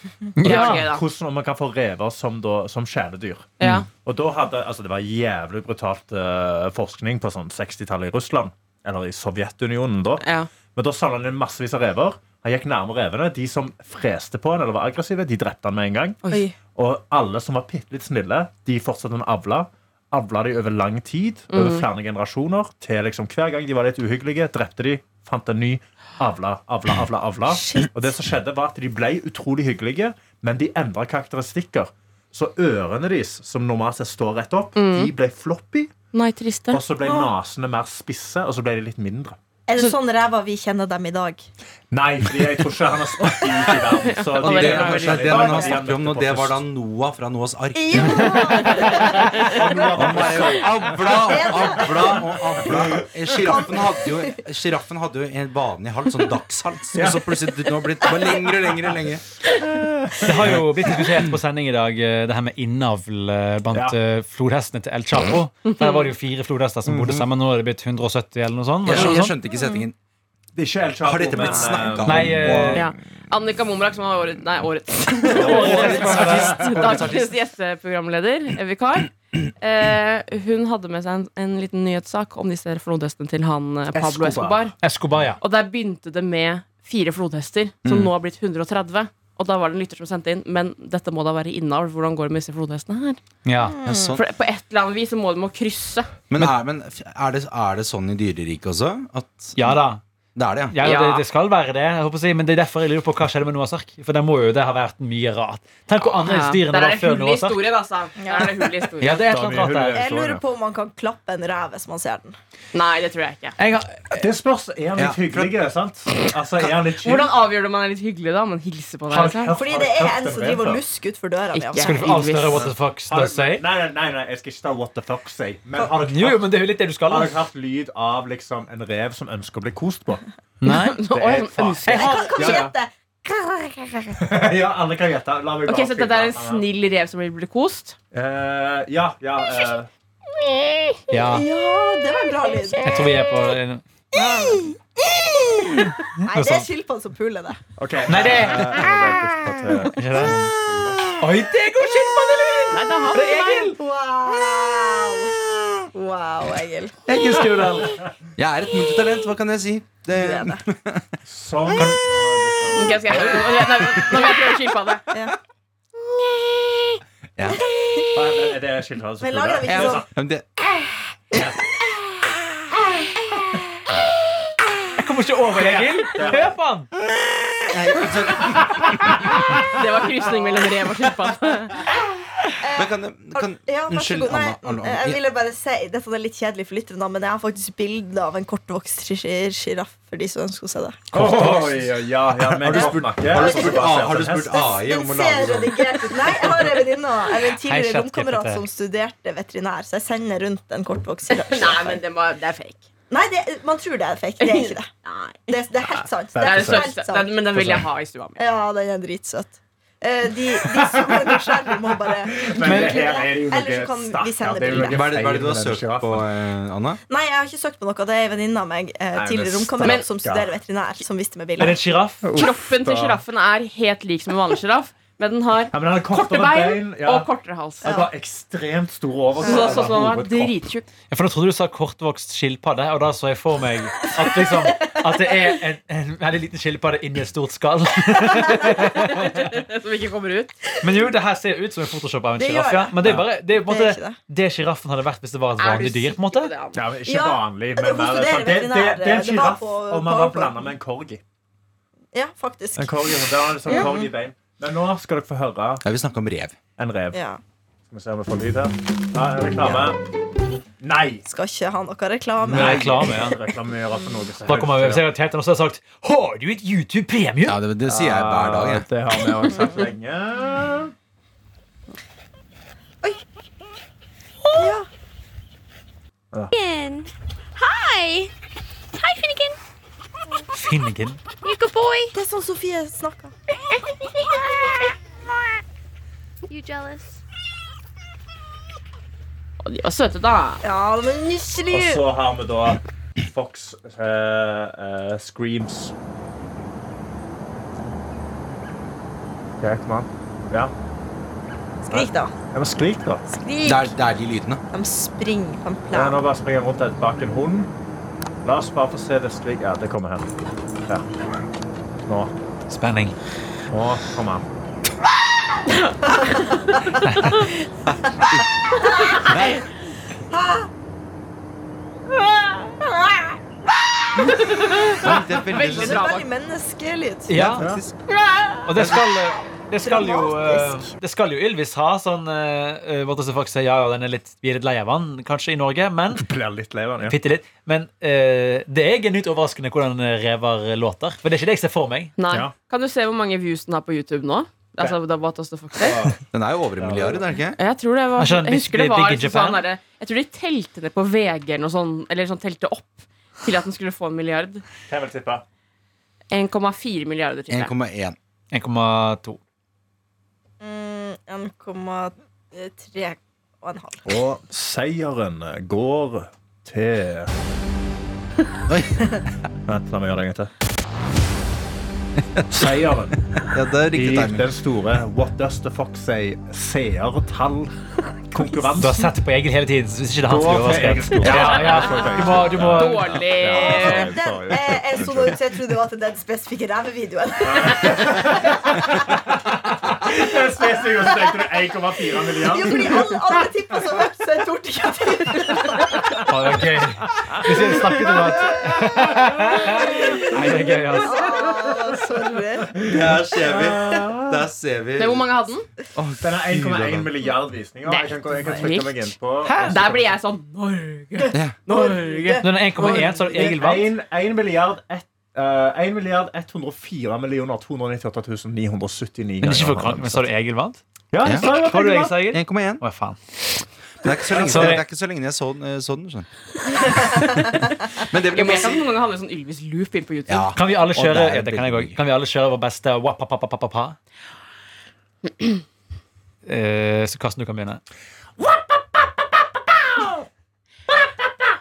mennesker. Ja. det er gøy, Hvordan om man kan få rever som, da, som kjæledyr. da. Ja. Og da hadde, altså Det var jævlig brutalt eh, forskning på sånn 60-tallet i Russland. Eller i Sovjetunionen, da. Ja. Men da samla han inn massevis av rever. Han gikk nærme revene. De som freste på han eller var aggressive, de drepte han med en gang. Oi. Og alle som var bitte litt snille, de fortsatte han å avle. Avla de over lang tid, over Mhm. flere generasjoner. Til liksom Hver gang de var litt uhyggelige, drepte de, fant en ny. Avla, avla, avla. avla. Og det som skjedde var at de ble utrolig hyggelige, men de endra karakteristikker. Så ørene deres, som normalt sett står rett opp, Mm. de ble floppy. Nei, triste. Og så ble nesene mer spisse, og så ble de litt mindre. Er det sånn ræva vi kjenner dem i dag? Nei, fordi jeg tror ikke han har spurt ut i verden. Så Og Det, veldig det, bra, det, det man har snakket om nå, det var da Noah fra Noahs ark. Ja! Han var jo- Avla, avla og avla. Sjiraffen hadde jo Giraffen hadde jo en vanlig hals, sånn dagshals. Og så plutselig nå har det blitt bare lengre lengre, lengre. Det har jo blitt diskutert på sending i dag, eh, det her med innavl eh, blant Ja. Mhm. eh, flodhestene til El Chapo. Der var det jo fire flodhester som bodde sammen. Nå er det blitt 170 eller noe sånt. Var Jeg, skjønte- det sånn? noe jeg sånt? skjønte ikke setningen. Det er ikke helt klart, Har dette men, blitt eh, snakka om? Nei, eh, Ja. Annika Momrak, som var året, nei, årets Årets dagens gjesteprogramleder, eh, vikar, eh, hun hadde med seg en, en liten nyhetssak om disse flodhestene til han eh, Pablo Escobar. Escobar. Escobar, ja. Og der begynte det med fire flodhester, som nå har blitt 130. Og da var det en lytter som sendte inn Men dette må da være innavl. Hvordan går det med disse flodhestene her? ja. Ja, sånn. For på et eller annet vis så må de må krysse. Men, er, men er, det, er det sånn i dyreriket også? At Ja da. det er det, ja. Ja, Ja. Det, det skal være det. Jeg håper å si. Men det er derfor jeg lurer på hva skjedde med Noahs ark. For der må jo det ha vært mye rart. Tenk hvor annerledes dyrene der er var det før hull i Noahs ark. historien, altså. Der er det hull i historien. Ja, det er et eller annet rart der. Jeg lurer på om man kan klappe en ræv hvis man ser den. Nei, det tror jeg ikke. Jeg har, Det spørs. Er han litt Ja. hyggelig? sant? Altså, er han litt chill? Hvordan avgjør du om man er litt hyggelig, da? Om man hilser på deg? Har- Liksom? har- Fordi har det du er hørt en det som før? driver og lusker utfor døra mi. Ikke. altså. skal du få avsløre what the fuck Har does du- say? Nei, nei, nei, nei, jeg skal ikke ta what the fuck say. Men har dere Jo, jo, hørt, men det er jo litt det du skal. altså. har da. dere hørt lyd av liksom, en rev som ønsker å bli kost på? Nei. Det er et faen. Nei, Kan, kan vi Ja, ja. gjette? Ja, alle kan gjette. La meg bare Ok, Så dette er en finne. snill rev som blir kost? Eh, Ja, ja. eh, Ja, Ja. det var en bra lyd. Jeg tror vi er på Nei, det er skilpadden som puler det. ok. Nei, det- Eh, jeg må bare puste til- Ikke det? Oi, det går skilpaddelyd! Nei, det er han. Det er Egil! Wow. Wow, Egil. Egil Stjørdal. Jeg er et multitalent, hva kan jeg si? Det, Du er det. Sånn. Ok, skal jeg Nå må jeg prøve skilpadde. Ja. Ja. Er det skiltradde som Men lager dem spurte? ikke Ja. sånn. Men det, Jeg kommer ikke over, Egil. Hør på han! altså, Det var krysning mellom rev og skilpadde. men kan, kan, Ja, vær så unnskyld, god. Nei, Anna. Anna, Anna. jeg ville bare si Dette er litt kjedelig for lytterne, men jeg har faktisk bilde av en kortvokst sjiraff for de som ønsker å se det. Oi, ja, ja, ja, men godt nok, ja. Har du spurt, A- har du spurt AI Den om å ser lage sånn? redigert ut. Nei, jeg har en venninne eller en Hei, tidligere chat, romkamerat GPT. som studerte veterinær, så jeg sender rundt en kortvokst sjiraff. Nei, men det, var, det er fake. Nei, det, man tror det er fake. Det er ikke det. Nei. Det, det er helt sant. Det er det helt største. sant. Den, men den vil jeg ha i stua mi. Ja, den er dritsøt. Eh, de, de som er nysgjerrige, må bare Men det her er jo Eller så noe kan vi stakkars. sende Det er jo bilde. noe Hva er det, hva er det du har feil med den søkt på, sjiraffen. eh, Anna? Nei, jeg har ikke søkt på noe. Det er en venninne av meg, eh, men tidligere stakkars. romkamerat, som studerer veterinær, som visste meg Er det bildet. en sjiraff? Kroppen da. til sjiraffen er helt lik som en vanlig sjiraff, men den har Ja, men han har korte kortere bein bein. Ja. og kortere hals. Han har ekstremt store Så overkropp. sånn som den var Hovedkropp. drittjukk. Ja, for Nå trodde du sa kortvokst skilpadde, og da så jeg for meg at, liksom, at det er en, en veldig liten skilpadde inni et stort skall. Som ikke kommer ut. Men jo, det her ser ut som en photoshop av en Det gjør sjiraff. Ja. det. Men det er bare det, er Det er på en måte, ikke det sjiraffen hadde vært hvis det var et vanlig dyr. på en måte sikker på det? Ja, men ikke Ja, vanlig, men det er mer hovedstuderer sånn- det, det, det, er en veterinær. Det var sjiraff på om han var PowerPoint. blanda med en corgi. Ja, faktisk. En corgi, og da er det sånn corgi-bein. Men nå skal dere få høre Jeg vil snakke om rev. en rev. Ja. Skal vi se om vi får lyd her. Ja, en reklame. Nei! Skal ikke ha noe reklame. Nei. Reklame, ja. Reklamere for noe. Da kommer jeg, hvis jeg hadde tjent den, og så hadde jeg sagt Har du et YouTube-premium? Ja, det, det sier jeg hver dag. Ja, Jeg. Det har vi også sagt lenge. Ja. Finnegan. Hi. Hi, Finnegan. Finnegan. You good boy. Det er sånn Sofie snakker. you jealous? Og de var søte, da. Ja, de er nysgjerrig. Og så har vi da Fox eh, eh, Screams. Okay, kom an. Ja. Skrik, da. ja, men skrik, da. Skrik. Det er, det er de lydene. De springer på en Ja, plan. nå bare springer jeg rundt et bak en hund. La oss bare få se det skrik. Ja, det kommer her. Ja. Nå. Spenning. Nå kommer han. Det er veldig Det sånn- er veldig menneskelyd. Ja, faktisk. og det skal eh, det skal, jo, eh, det skal jo Ylvis ha. Sånn, eh, eh, måte som folk sier ja, ja, den er litt, vi er litt lei av han, kanskje, i Norge. Men Blir litt lei av den, Bitte litt. Men eh, det er genuint overraskende hvordan rever låter. For det er ikke det jeg ser for meg. Nei. Ja. Kan du se hvor mange views den har på YouTube nå? Altså, da What Does The Fox Say? Den er jo over en milliard, er den ikke? Jeg tror det var Er ikke den Jeg husker det Altså, big- var big in liksom Japan? sånn derre Jeg tror de telte ned på VG eller noe sånn, eller sånn telte opp til at den skulle få en milliard. Kan jeg vel tippe. 1,4 milliarder, tipper jeg. 1,1. 1,2. Mm, 1,3 og en halv. Og seieren går til Oi. Vent, la meg gjøre det en gang til. Seieren Ja, det er i riktig timing. den store What Does The Fox Say Du har seertall-konkurransen. sett det på Egil hele tiden. så Hvis ikke det er han som blir Gå for Egil overrasket. Skog. Ja, ja. Du må, du må Eh, Dårlig. Den er er sånn ut, så jeg trodde det var til den spesifikke rævevideoen. Jeg spesifikt og så tenkte du 1,4 Jo, milliarder. fordi alle, alle tippa så høyt, så jeg torde ikke å tippe. Ja, det var gøy. Hvis vi hadde snakket om at Nei, det er gøy, altså. Ah, sorry. Der ser vi. Der ser vi. Men hvor mange hadde den? Den har 1,1 milliard visninger. Jeg kan, gå- jeg kan trykke meg inn på Der blir jeg sånn Norge! Norge! Når den er 1,1, så har Egil vant. 1, milliard ett- eh, 1 milliard 104 millioner 298 979 Men ikke for krank, men så har du Egil vant? Ja, jeg sa jo at Hva har du jeg Egil, vant. sa Egil? 1,1. Å, faen. Det er ikke så lenge, Sorry. det er ikke så lenge jeg så, den- eh, så den. skjønner du. Men det vil jeg Jo, men bare jeg kan si. noen ganger handle sånn Ylvis loop inn på YouTube. Ja. Kan vi alle Og kjøre der ja, det kan jeg blir- også. Kan vi alle kjøre vår beste wapapapapapa? Eh, Så Karsten, du kan begynne.